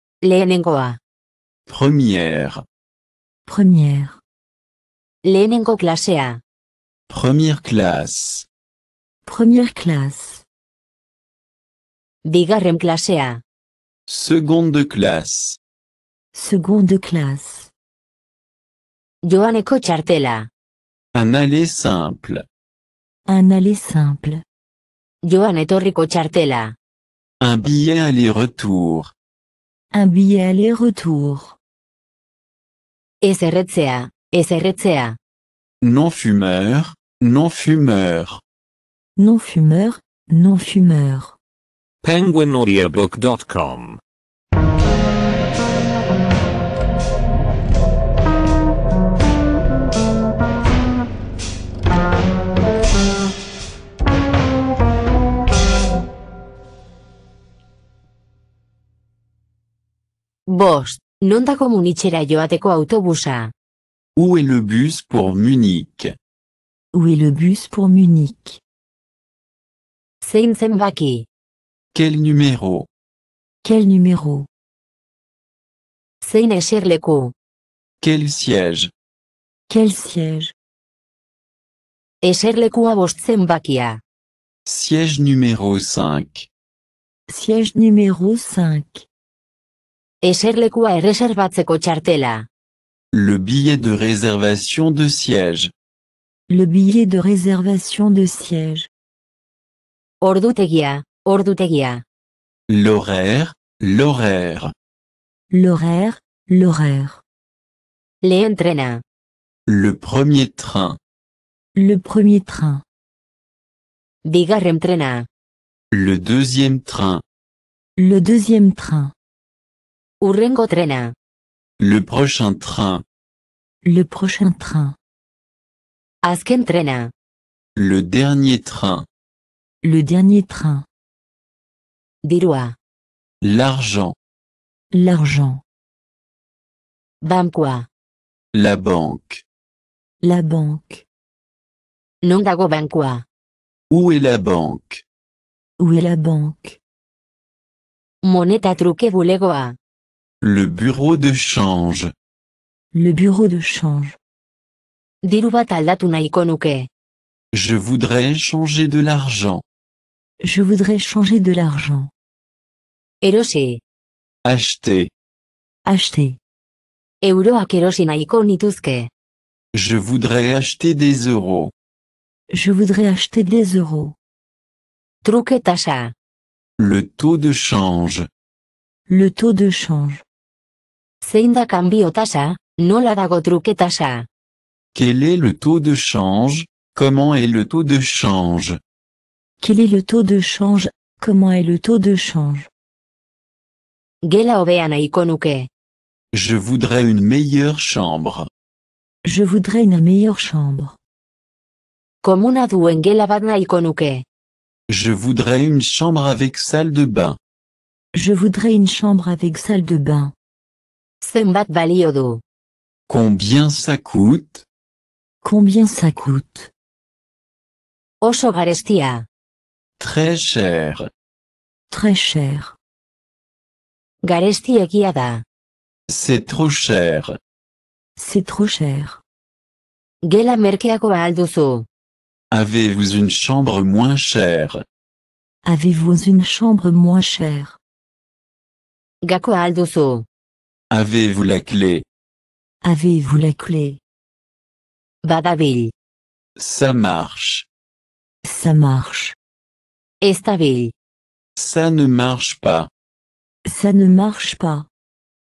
Lehenengoa. Première. Première. Lehenengo klasea. Première classe. Première classe. Bigarren klasea. Seconde classe. Seconde classe. Joaneko txartela. Un aller simple. Un aller simple. Joan etorriko txartela. Un billet aller-retour. Un billet aller-retour. Ez erretzea, ez erretzea. Non-fumeur, non-fumeur. Non-fumeur, non-fumeur. penguinaudiobook.com Bost, non da komunitxera joateko autobusa. Où est le bus pour Munich? Où est le bus pour Munich? Zein zenbaki. Quel numéro? Quel numéro? Zein eserleku. Quel siège? Quel siège? Eserlekua bost zenbakia. Siège numéro 5. Siège numéro 5. Eserlekua erreserbatzeko txartela. Le billet de réservation de siège. Le billet de réservation de siège. Ordutegia, ordutegia. L'horaire, l'horaire. L'horaire, l'horaire. Lehen trena. Le premier train. Le premier train. Bigarren trena. Le deuxième train. Le deuxième train. Urrengo trena. Le prochain train. Le prochain train. Azken trena. Le dernier train. Le dernier train. Dirua. L'argent. L'argent. Bankua. La banque. La banque. Non dago bankua. Où est la banque? Où est la banque? Moneta truke bulegoa. Le bureau de change. Le bureau de change. Diru bat aldatu nahiko nuke. Je voudrais changer de l'argent. Je voudrais changer de l'argent. Erosi. Acheter. Acheter. Euroak erosi nahiko nituzke. Je voudrais acheter des euros. Je voudrais acheter des euros. Truke tasa. Le taux de change. Le taux de change. Zein da kanbio tasa, nola dago truke tasa? Quel est le taux de change? Comment est le taux de change? Quel est le taux de change? Comment est le taux de change? Gela hobea nahiko nuke. Je voudrais une meilleure chambre. Je voudrais une meilleure chambre. Komuna duen gela bat nahiko nuke. Je voudrais une chambre avec salle de bain. Je voudrais une chambre avec salle de bain. Zenbat balio du. Combien ça coûte? Combien ça coûte? Oso garestia. Très cher. Très cher. Garesti egia da. C'est trop cher. C'est trop cher. Gela merkeako. Avez-vous une chambre moins chère? Avez-vous une chambre moins chère? Gako. Avez-vous la clé? Avez-vous la clé? Badabil. Ça marche. Ça marche. Estabil. Ça ne marche pas. Ça ne marche pas.